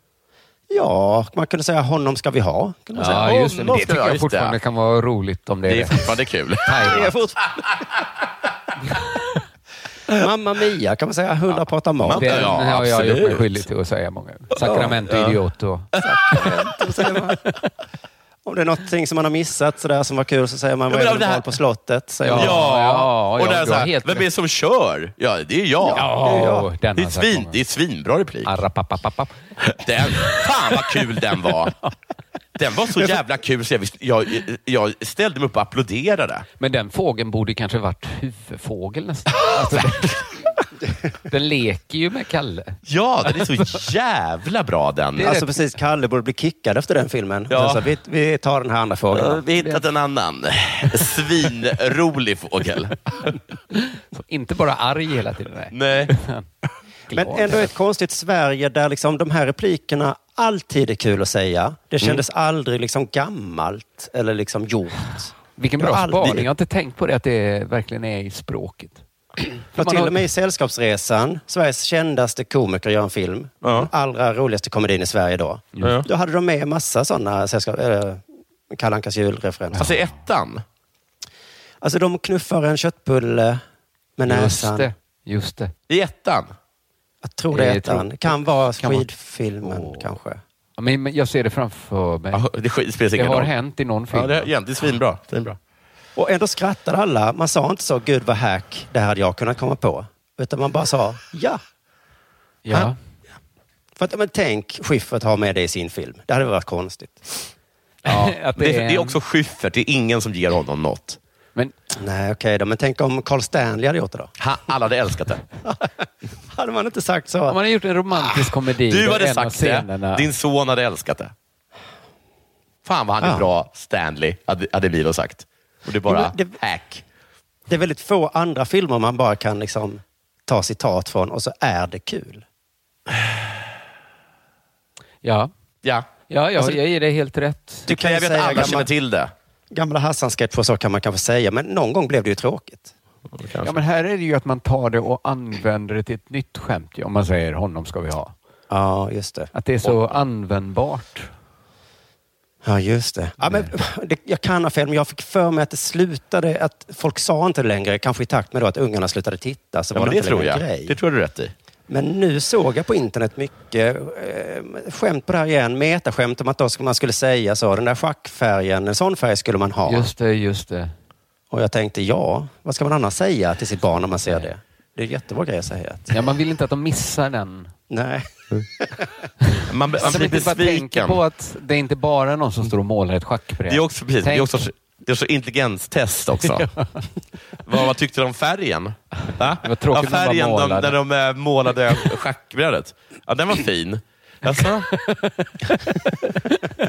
Ja, man kunde säga honom ska vi ha. Kunde man säga. Ja, just det. Men Honom det ska vi tycker ha, jag just det. fortfarande kan vara roligt om det är Det är det. fortfarande kul. Det är fortfarande... Mamma Mia kan man säga. Hundar pratar mat. Det Ja, har jag gjort mig absolut. skyldig till att säga många gånger. Sacramento Ja. idiot och... Om det är någonting som man har missat sådär, som var kul så säger man Ja, vad men är av det det de här- har på slottet? Säger man. ja, och ja, det är du så har här, helt vem är rätt. det som kör? Ja, det är jag. Ja, alltså, det är jag. den det, är har sagt svin, många. det är svinbra replik. Arrapapapapp. Den, fan vad kul den var. Den var så jävla kul så jag, visste- jag, jag ställde mig upp och applåderade. Men den fågeln borde kanske varit huvudfågel nästan. Alltså, den- den leker ju med Kalle. Ja, den är så jävla bra den. Alltså precis, Kalle borde bli kickad efter den filmen. Ja. Alltså, vi, vi tar den här andra Jag har frågan. vi hittat en annan svinrolig fågel. Inte bara arg hela tiden. Nej. Nej. Men ändå ett konstigt Sverige där liksom de här replikerna alltid är kul att säga. Det Mm. kändes aldrig liksom gammalt eller liksom gjort. Vilken Det var bra aldrig- spaning. Jag har inte tänkt på det, att det verkligen är i språket. För Man till har- och med i Sällskapsresan, Sveriges kändaste komiker gör en film. Den allra roligaste komedin i Sverige då. Då hade de med massa sådana sällskap... Äh, Kalle Ankas julreferenser. Alltså ettan. Alltså de knuffar en köttbulle med Just näsan. det. Just det. I ettan. Jag tror det är Eh, ettan. tror- Kan vara kan vara- skidfilmen kanske. Ja, Men, men jag ser det framför mig. Ja, Det sk- spelar Det ingen har roll. hänt i någon film. Ja, det, igen, det är svinbra. Det är bra. Och ändå skrattade alla. Man sa inte så, gud vad hack, det här hade jag kunnat komma på. Utan man bara sa, ja. Ja. För att, men tänk Schyffert ha med det i sin film. Det hade varit konstigt. Att Det, en- det är också Schyffert. Det är ingen som ger honom något. Men Nej, okej då. Men tänk om Carl Stanley hade gjort det då? Ha, alla hade älskat det. Hade man inte sagt så? om man har gjort en romantisk komedi Ah, Du där hade en av sagt det. scenerna- Din son hade älskat det. Fan vad han är Ja. bra, Stanley, hade, hade Milo sagt. Och det är bara Jo, men det- hack. Det är väldigt få andra filmer man bara kan liksom ta citat från och så är det kul. Ja. Ja. Ja, ja Alltså- jag ger dig helt rätt. Du Jag vet att alla känner till det. gamla Hassan-sketch och så kan man kanske säga, men någon gång blev det ju tråkigt. Ja, men här är det ju att man tar det och använder det till ett nytt skämt. ju, Om man säger honom ska vi ha. Ja, just det. Att det är så användbart. Ja, just det. Ja, men, det. Jag kan ha fel, men jag fick för mig att det slutade, att folk sa inte det längre, kanske i takt med då att ungarna slutade titta, så Ja, var men det, det inte tror längre jag. en grej. Det tror jag du har rätt i. Men nu såg jag på internet mycket eh, skämt på det här igen, metaskämt om att då ska- man skulle säga så, den där schackfärgen, en sån färg skulle man ha. Just det, just det. Och jag tänkte, ja, vad ska man annars säga till sitt barn om man ser det? Det är en jättebra grej att säga. Att, Ja, man vill inte att de missar den. nej. Man, man Att de blir inte bara tänker besviken. på att det är inte bara någon som står och målar ett schackbräde. Det är också, precis, det är Tänk- också det är så intelligenstest också. vad, vad tyckte du om färgen? Va? Det var tråkigt när man färgen de, målade. när de eh, målade schackbrädet. Ja, den var fin. Alltså.